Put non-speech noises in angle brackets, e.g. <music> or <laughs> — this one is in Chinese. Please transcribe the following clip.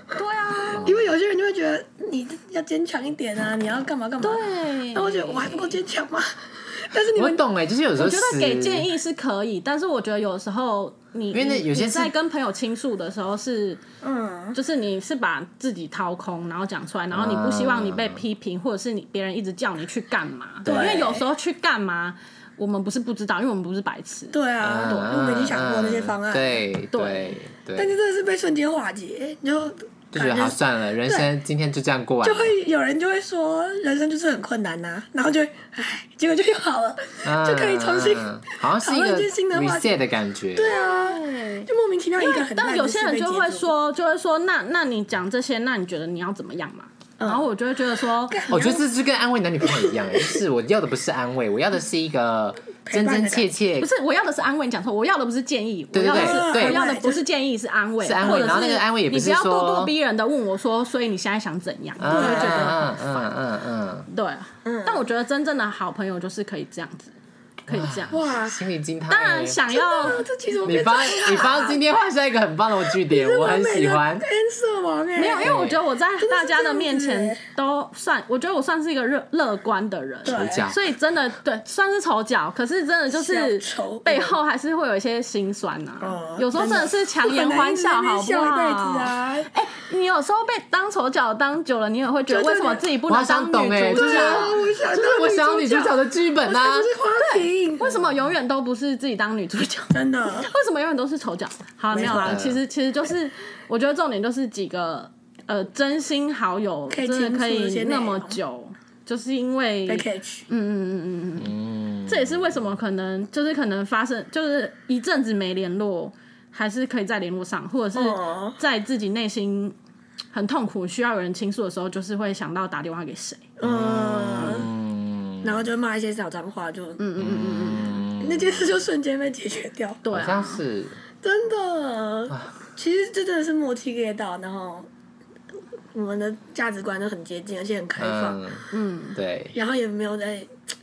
对啊， <laughs> 因为有些人就会觉得你要坚强一点啊，你要干嘛干嘛，对。那我觉得我还不够坚强吗？ <laughs> 但是你我们懂哎，就是有时候我觉得给建议，议是可以，但是我觉得有时候你因为那有些是在跟朋友倾诉的时候是，嗯，就是你是把自己掏空，然后讲出来，然后你不希望你被批评，或者是你别人一直叫你去干嘛，对因为有时候去干嘛，我们不是不知道，因为我们不是白痴，对啊，嗯我们已经想过那些方案，嗯，对对对对，但是真的是被瞬间化解，你就就觉得感觉好算了，人生今天就这样 <laughs> 过完就了，会有人就会说人生就是很困难呐、啊然后就会唉，结果就又好了，啊嗯就可以重新嗯好像是一讨论个一件新的话题 reset 的感觉，对啊，就莫名其妙一个很烂但的有些人事被就接会住，说，就会说，那那你讲这些，那你觉得你要怎么样嘛？嗯然后我就会觉得说， <laughs> 我觉得这就跟安慰男女朋友一样，欸就是我要的不是安慰，我要的是一个真真切切不。是我要的是安慰，你讲错，我要的不是建议，我对对要的对是对我要的对不是建议，是安慰，是安慰或者然后那个安慰也不你是不要说咄咄逼人的问我说，所以你现在想怎样？嗯我就会觉得嗯嗯嗯嗯嗯，对，但我觉得真正的好朋友就是可以这样子。可以这样。哇，心理惊叹。欸当然，想要啊这其实我你帮你帮今天画下一个很棒的句 <laughs> 点，我很喜欢。黑色王哎，没有，因为我觉得我在大家的面真的前是都算，我觉得我算是一个乐乐观的人，对主角所以真的对算是丑角，可是真的就是小丑嗯背后还是会有一些心酸呐、哦有时候真的是强颜欢笑，好不笑一辈子好？啊！哎、你有时候被当丑角当久了，你也会觉得对对为什么自己不我好能想当懂哎，女主就角是？我想就是我想要女主角的剧本啊呐。是花瓶，为什么永远都不是自己当女主角？真的为什么永远都是丑角？好，没有啦，其实其实就是，我觉得重点就是几个呃真心好友可以真的可倾诉一些以内那容么久，就是因为被 catch？嗯嗯嗯嗯嗯嗯，这也是为什么可能就是可能发生就是一阵子没联络，还是可以再联络上，或者是哦在自己内心很痛苦需要有人倾诉的时候，就是会想到打电话给谁。嗯，然后就骂一些小脏话，就嗯嗯嗯嗯嗯，那件事就瞬间被解决掉，对好像啊，是真的。啊其实这真的是默契 get 到，然后我们的价值观都很接近，而且很开放，嗯，嗯，对，然后也没有在